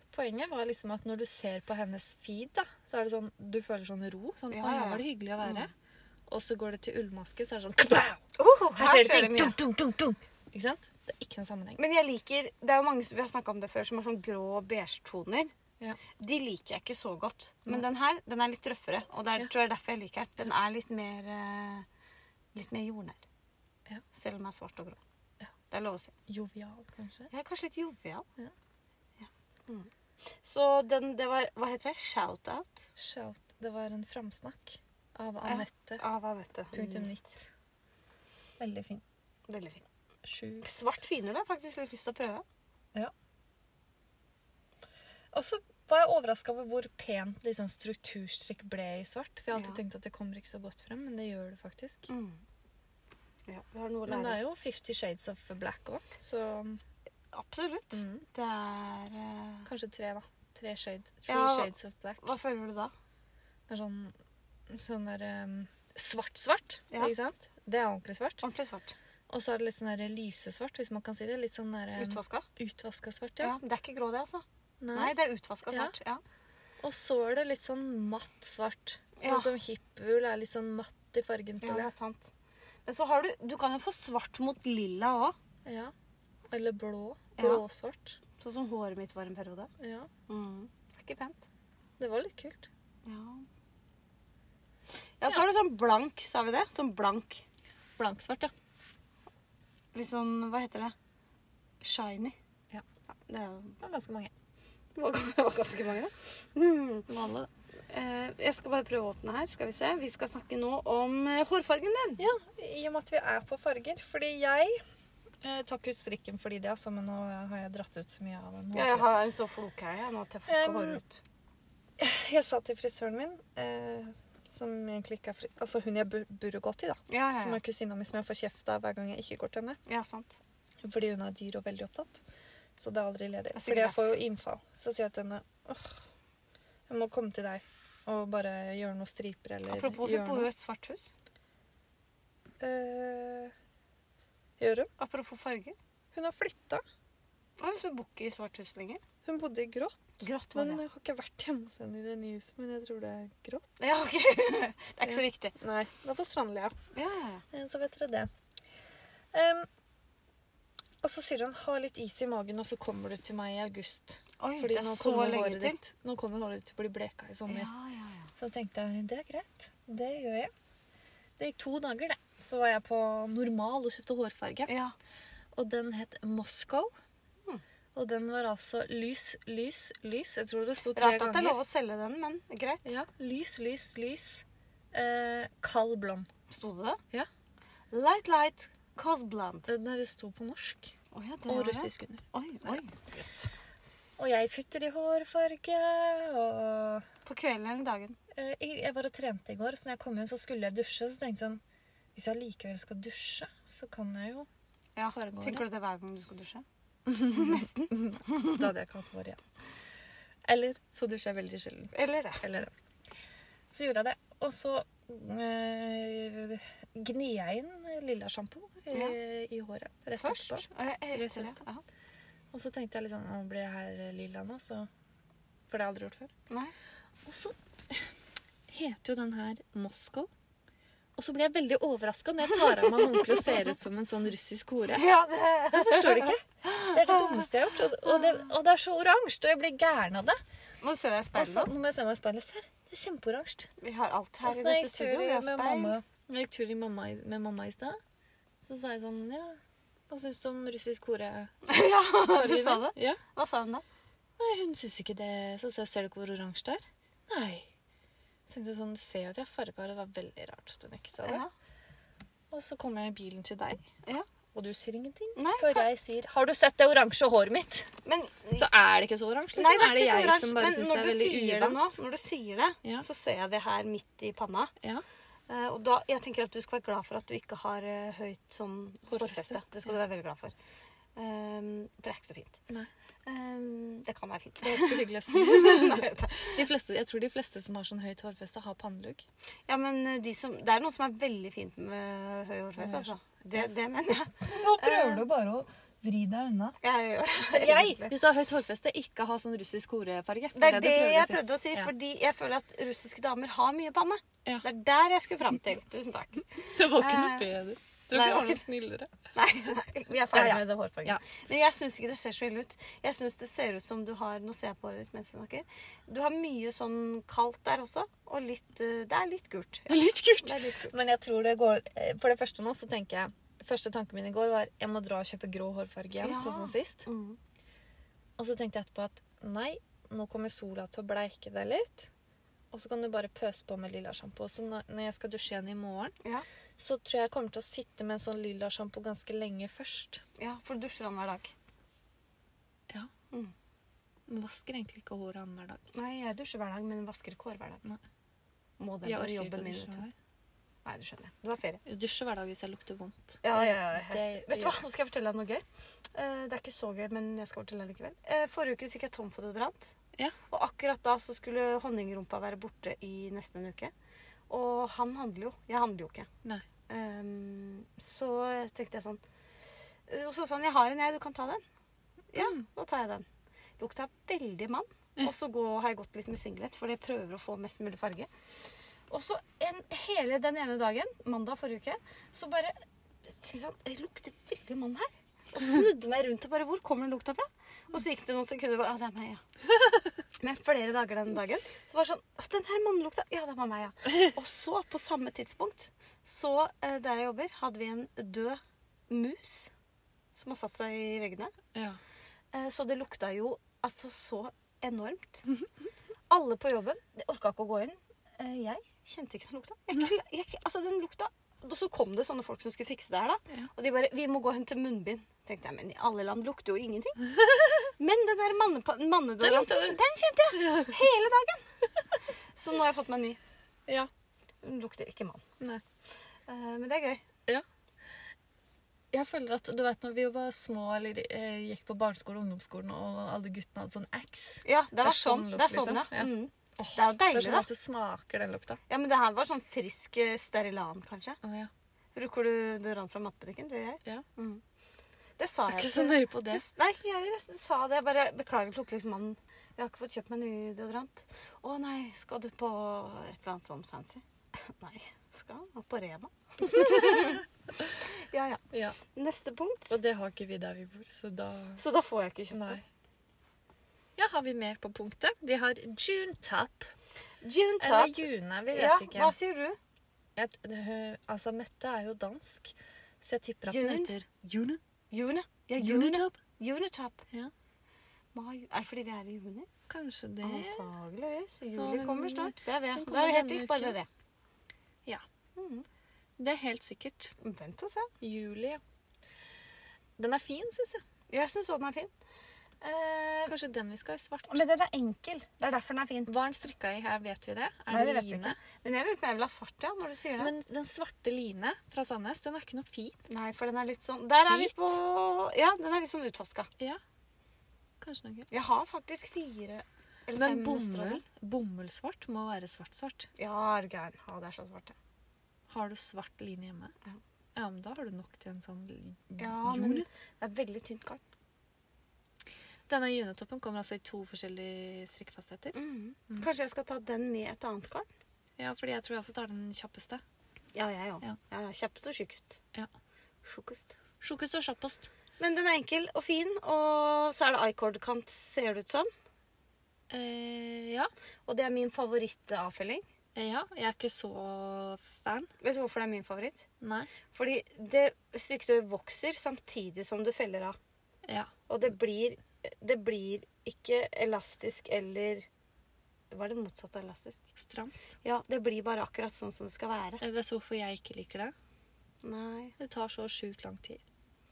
Poenget var liksom at når du ser på hennes feed, da, så er det sånn Du føler sånn ro. Sånn Ja, Å, ja, Mm. her ja. var det hyggelig å være. Og så går det til ullmaske, så er det sånn kapow! her skjer det mye. Dunk, dunk, dunk, dunk. Ikke sant? Det er ikke noen sammenheng. Men jeg liker Det er jo mange som vi har snakka om det før, som har sånn grå og beige toner. Ja. De liker jeg ikke så godt. Men den her den er litt røffere, og det er, Ja. tror jeg er derfor jeg liker den. Den er litt mer, eh, litt mer jordnær. Ja. Selv om den er svart og grå. Ja. Det er lov å si. Jovial, kanskje. Jeg er kanskje litt jovial. Ja. Ja. Mm. Så den, det var Hva heter det? Shout-out Shout. Det var en framsnakk av Anette. av Anette. Punktum nitt. Veldig fin. Mm. Veldig fin. Sju. Svart finhull har jeg faktisk litt lyst til å prøve. Og så var jeg overraska over hvor pent liksom, strukturstrikk ble i svart. For jeg har alltid Ja. tenkt at det kommer ikke så godt frem, men det gjør det faktisk. Ja, vi har noe å Men det lære. Mm. er jo 50 Shades of Black òg, så Absolutt. mm, Det er eh, kanskje tre, da. Tre shades, three Ja. shades of Black. Hva føler du da? Det er sånn, sånn der ehm, svart-svart, Ja. ikke sant? Det er ordentlig svart. Ordentlig svart. Og så er det litt sånn der lysesvart, hvis man kan si det. Litt sånn der ehm, Utvaska? utvaska svart, Ja. ja. Det er ikke grå, det, altså. Nei. Nei, det er utvaska Ja. svart. Ja. Og så er det litt sånn matt svart. Ja. Sånn som hippull er litt sånn matt i fargen, ja, det føler er jeg. sant. Men så har du Du kan jo få svart mot lilla òg. Ja. Eller blå. Ja. Blåsvart. Sånn som håret mitt var en periode. Ja. Mm. Det er ikke pent. Det var litt kult. Ja. ja, så har du sånn blank, sa vi det? Sånn blank. Blanksvart, ja. Litt sånn Hva heter det? Shiny. Ja. det er jo Det var ganske mange. Det var det var ganske mange, da. Mm. Vanlig, det. Eh, jeg skal bare prøve å åpne her. Skal Vi se. Vi skal snakke nå om eh, hårfargen din. Ja, i og med at vi er på farger. Fordi jeg eh, tar ikke ut strikken fordi det, altså, men nå har jeg dratt ut så mye av den. Ja, jeg har en så flok her jeg, nå at jeg får ikke Um, hår ut. Jeg sa til frisøren min, eh, som egentlig ikke er fri... Altså hun jeg bur- burde gått i, da. Ja, ja, Som ja. er kusina mi, som jeg får kjeft av hver gang jeg ikke går til henne. ja, sant. Fordi hun er dyr og veldig opptatt. Så det er aldri ledig. er sikkert Fordi jeg derfor. får jo innfall. Så sier jeg til henne åh, jeg må komme til deg og bare gjøre noen striper eller Apropos, hun gjøre bor jo noe. i et svart hus. Eh, gjør hun? Apropos farger. Hun har flytta. Hun bor ikke i svart hus lenger. Hun bodde i grått. Grått var Men det. jeg har ikke vært hjemme hos henne i det nye huset, men jeg tror det er grått. Ja, ok. Det er ikke Ja. så viktig. Nei, det er på Strandlia. Ja, ja, ja. Eh, Så vet dere det. Em, Og så sier han 'ha litt is i magen', og så kommer du til meg i august. Oi, Fordi det er nå så kommer, lenge håret til. ditt, nå kommer håret ditt til å bli bleka i sommer. Ja, ja, ja. Så tenkte jeg det er greit, det gjør jeg. Det gikk to dager, det. Så var jeg på normal og kjøpte hårfarge. Ja. Og den het Moscow. Hmm. Og den var altså lys, lys, lys. Jeg tror det sto tre Rart at det er ganger. lov å selge den, men greit. Ja, Lys, lys, lys. Eh, kald blond. Sto det det? Ja. Light, light, cold blonde. Den der det sto på norsk Å ja, det og var det. russisk under. Oi, oi. Yes. Og jeg putter i hårfarge og På kvelden eller dagen. Eh, Jeg jeg var og trente i går, så når jeg kom hjem, så skulle jeg dusje. Så tenkte jeg sånn Hvis jeg likevel skal dusje, så kan jeg jo Ja. Fargeåret. Tenker du det hver gang du skal dusje? Da hadde jeg ikke hatt hår igjen. Eller så dusjer jeg veldig sjelden. Eller det? Eller Så gjorde jeg det. Og så øh, gni jeg inn lilla sjampo eh, i håret. Rett etterpå. Først? Ja, jeg er Rett etter det. Ja. Og så tenkte jeg liksom Nå blir det her eh, lilla nå, så For det har jeg aldri gjort før. Nei. Og så heter jo den her Moskov. Og så blir jeg veldig overraska når jeg tar av meg håndkleet og ser ut som en sånn russisk hore. Ja, det Jeg forstår det ikke. Det er det dummeste jeg har gjort. Og, og, det, og det er så oransje, og jeg blir gæren av det. Nå ser jeg Og så, speilet. nå må jeg se meg i speilet. Se her, det er kjempeoransje. Vi har alt Og her så i da jeg dette gikk tur studioet. Vi har med speil. mamma, når jeg gikk tur i mamma, i- med mamma i stad, så sa jeg sånn Ja, hva syns du om russisk hore? Du sa det? Ja. Hva sa hun da? Nei, hun syns ikke det. Så sa jeg, ser du ikke hvor oransje det er? Nei. Så tenkte jeg sånn, du ser jo at jeg har farga det. var veldig rart at hun ikke sa det. Ja. Og så kommer jeg i bilen til deg, Ja. og du sier ingenting. Nei, Før jeg sier 'Har du sett det oransje håret mitt?' Men Så er det ikke så oransje. Liksom. Nei, det er ikke jeg så oransje. som bare Men synes når det du er veldig sier det uvant. nå, når du sier det, Ja. så ser jeg det her midt i panna. Ja. Eh, Og da, jeg tenker at du skal være glad for at du ikke har eh, høyt sånn Hårfeste. hårfeste. Det skal du være veldig glad for. Ehm, for det er ikke så fint. Nei. Ehm, det kan være fint. Det er ikke så hyggelig å si. Nei, vet du. De fleste, jeg tror de fleste som har sånn høyt hårfeste, har pannelugg. ja, men eh, de som, det er noen som er veldig fint med høy hårfeste, altså. Det, det mener jeg. Nå prøver du bare å vri deg unna. Jeg gjør det. Jeg, egentlig. hvis du har høyt hårfeste, ikke ha sånn russisk horefarge. Det er du det jeg å si. prøvde å si, Ja. fordi jeg føler at russiske damer har mye panne. Ja. Det er der jeg skulle fram til. Tusen takk. Det var ikke Eh, noe bedre. Du nei, det ikke var var noe snillere. Nei, nei, vi er Ja, ferdig ja. med det hårfargen. Ja. Men jeg syns ikke det ser så ille ut. Jeg synes det ser ut som du har Nå ser jeg på håret ditt mens jeg snakker. Du har mye sånn kaldt der også, og litt eh, Det er litt gult. Det er litt kult. Det er litt gult. Men jeg tror det går eh, For det første nå så tenker jeg Første tanken min i går var jeg må dra og kjøpe grå hårfarge igjen. Ja. sånn som sist. Mm. Og så tenkte jeg etterpå at nei, nå kommer sola til å bleike deg litt. Og så kan du bare pøse på med lilla sjampo. Så når når jeg skal dusje igjen i morgen, Ja. så tror jeg jeg kommer til å sitte med en sånn lilla sjampo ganske lenge først. ja, for du dusjer han hver dag. Ja. Mm. Men vasker egentlig ikke håret annenhver dag. Nei, jeg dusjer hver dag, men vasker ikke hår hver dag. Nei. Må det Jeg være orker ikke å jobben min. dusje vet hver du. dag. Nei, du skjønner. Du har ferie. Jeg dusjer hver dag hvis jeg lukter vondt. Ja, ja, ja. Det- jeg- Vet du hva, nå skal jeg fortelle deg noe gøy. Eh, Det er ikke så gøy, men jeg skal fortelle deg likevel. Eh, Forrige uke så gikk jeg tom for deodorant. Ja. Og akkurat da så skulle honningrumpa være borte i nesten en uke. Og han handler jo. Jeg handler jo ikke. Nei. Ehm, så tenkte jeg sånn eh, Og så sa han 'Jeg har en, jeg. Du kan ta den'. Ja, da tar jeg den. Lukta veldig mann. Og så gå, har jeg gått litt med singlet, for jeg prøver å få mest mulig farge. Og så en, hele den ene dagen, mandag forrige uke, så bare tenkte jeg sånn Det lukter veldig mann her. Og snudde meg rundt og bare Hvor kommer den lukta fra? Og så gikk det noen sekunder og bare, Ja, det er meg, ja. Men flere dager den dagen så var det sånn «Å, Den her mannlukta Ja, det var meg, ja. Og så, på samme tidspunkt, så eh, der jeg jobber, hadde vi en død mus som har satt seg i veggene. Ja. Eh, Så det lukta jo altså så enormt. Alle på jobben de orka ikke å gå inn. Eh, Jeg kjente ikke den lukta. Jeg, kla- jeg, altså den lukta Og så kom det sånne folk som skulle fikse det her. da Ja. Og de bare 'Vi må gå og hente munnbind'. Tenkte jeg, Men i alle land lukter jo ingenting. Men den der mannepa- mannedoranten, Den lukta- den kjente jeg hele dagen! Så nå har jeg fått meg en ny. Ja. Den lukter ikke mann. Nei. Eh, Men det er gøy. Jeg føler at, du vet når vi var små eller eh, gikk på barneskole og ungdomsskolen, og alle guttene hadde sånn ax. Ja, det er var sånn sånn. lukt, Det er sånn, liksom. ja. Ja. Mm. Det er jo Det er deilig, sånn da. at du smaker den lukta. Ja, Men det her var sånn frisk eh, Sterilan, kanskje. Å, ja. Bruker du deodorant fra matbutikken? Det gjør jeg. Ja. Mm. Det sa Jeg er jeg. ikke så nøye på det. det, nei, jeg er nesten sa det. Jeg bare beklager det lukter litt mann. Jeg har ikke fått kjøpt meg ny deodorant. Å nei, skal du på et eller annet sånn fancy? Nei, skal han på Rema? Ja, ja. Ja. Neste punkt. Og det har ikke vi der vi bor, så da Så da får jeg ikke kjøpt Nei. det. Ja, har vi mer på punktet? Vi har junetap. Gin Eller tap. june, vi vet Ja, ikke. hva sier du? Jeg, øh, altså, Mette er jo dansk, så jeg tipper at June. den heter June. June. Ja, june. Junetap. Junetap. Ja. Mai. Er det fordi vi er i juni? Kanskje det. Antageligvis. den- Juli kommer snart. Det er vi. den kommer Da er det helt denne likt, bare uken. med det. Mm. Det er helt sikkert. Vent og se. Juli, ja. Den er fin, syns jeg. Jeg syns også den er fin. Eh, Kanskje den vi skal ha i svart. men den er enkel. Det er derfor den er fin. Hva er den strikka i her, vet vi det? Er Nei, det, det vet vi line? ikke. Men jeg lurer på om jeg vil ha svart, ja, når du sier det. Men den svarte line fra Sandnes, den er ikke noe fin. Nei, for den er litt sånn Der Hvit? er litt på Ja, den er litt sånn utvaska. Ja. Kanskje noe. Jeg har faktisk fire eller Men fem bomull, stråler. bomullsvart må være svart-svart. Ja, er du gæren. Ja, det er så svart, ja. Har du svart line hjemme? Ja. Ja, men da har du nok til en sånn li- Ja, men june. det er veldig tynt garn. Denne junetoppen kommer altså i to forskjellige strikkefastheter. Mm-hmm. Mm. Kanskje jeg skal ta den med et annet garn? Ja, fordi jeg tror jeg også tar den kjappeste. Ja, jeg òg. Ja. Ja. Ja, kjappest og tjukkest. Ja. Tjukkest. Sjokest og kjappest. Men den er enkel og fin, og så er det icord-kant, ser det ut som. Eh, ja. Og det er min favorittavfelling. Eh, ja. Jeg er ikke så fan. Vet du hvorfor det er min favoritt? Nei. Fordi det strikketøyet vokser samtidig som du feller av. Ja. Og det blir, det blir ikke elastisk eller Hva er det motsatte av elastisk? Stramt. Ja, det blir bare akkurat sånn som det skal være. Jeg Eh, vet du hvorfor jeg ikke liker det? Nei. Det tar så sjukt lang tid.